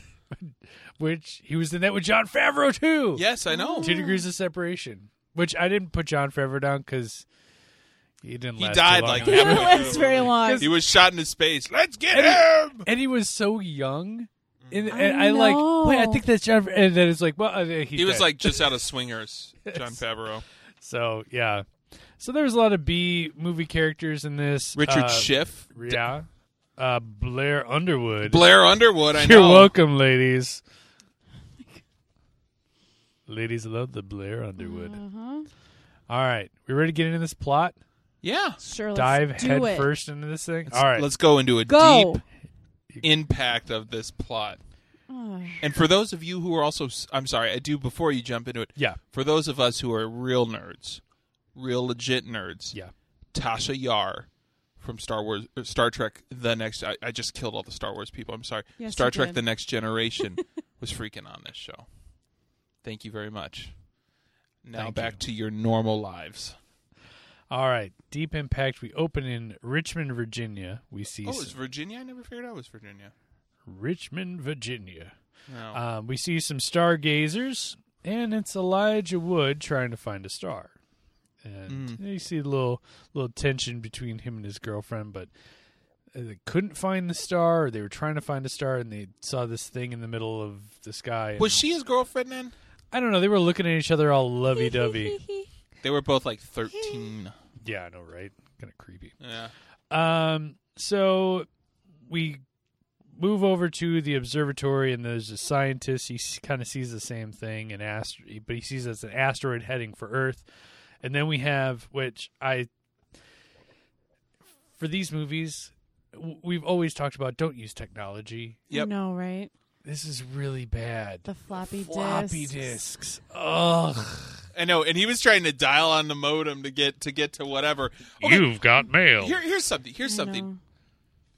which he was in that with John Favreau too. yes, I know. Two degrees of separation, which I didn't put John Favreau down because he didn't. He last died too long. like He didn't last very long. He was shot into space. Let's get And him. and he was so young. And, I and I, like. Wait, I know. think that's John. Fa- And then it's like, well, uh, he's He was dead. like just out of swingers. John Favreau, so yeah. So there was a lot of B movie characters in this. Richard uh, Schiff, yeah, uh, Blair Underwood. Blair Underwood. I You're know. welcome, ladies. ladies love the Blair Underwood. Uh-huh. All right, we ready to get into this plot? Yeah. Sure. Let's Dive do head it. first into this thing. All right, Let's go into a Go. deep impact of this plot. Ugh. And for those of you who are also, I'm sorry, I do before you jump into it. yeah, For those of us who are real nerds, real legit nerds, yeah. Tasha Yar from Star Wars, or Star Trek: The Next. I, I just killed all the Star Wars people. I'm sorry. Yes, Star you Trek: did. The Next Generation was freaking on this show. Thank you very much. Now Thank back to your normal lives. All right, Deep Impact. We open in Richmond, Virginia. We see Oh, s- it's Virginia. I never figured out it was Virginia. Richmond, Virginia. No. Um, we see some stargazers, and it's Elijah Wood trying to find a star. And Hmm. you see a little little tension between him and his girlfriend, but uh, they couldn't find the star. Or they were trying to find a star, and they saw this thing in the middle of the sky. and- was she his girlfriend then? I don't know. They were looking at each other all lovey-dovey. They were both like 13. yeah, I know, right? Kind of creepy. Yeah. Um, so we move over to the observatory, and there's a scientist. He kind of sees the same thing, an ast- but he sees it's an asteroid heading for Earth. And then we have, which I, for these movies, w- we've always talked about don't use technology. You Yep. know, right? This is really bad. The floppy, floppy disks. discs. Ugh. I know, and he was trying to dial on the modem to get to get to whatever. Okay, You've got mail. here, here's something. Here's I something. know.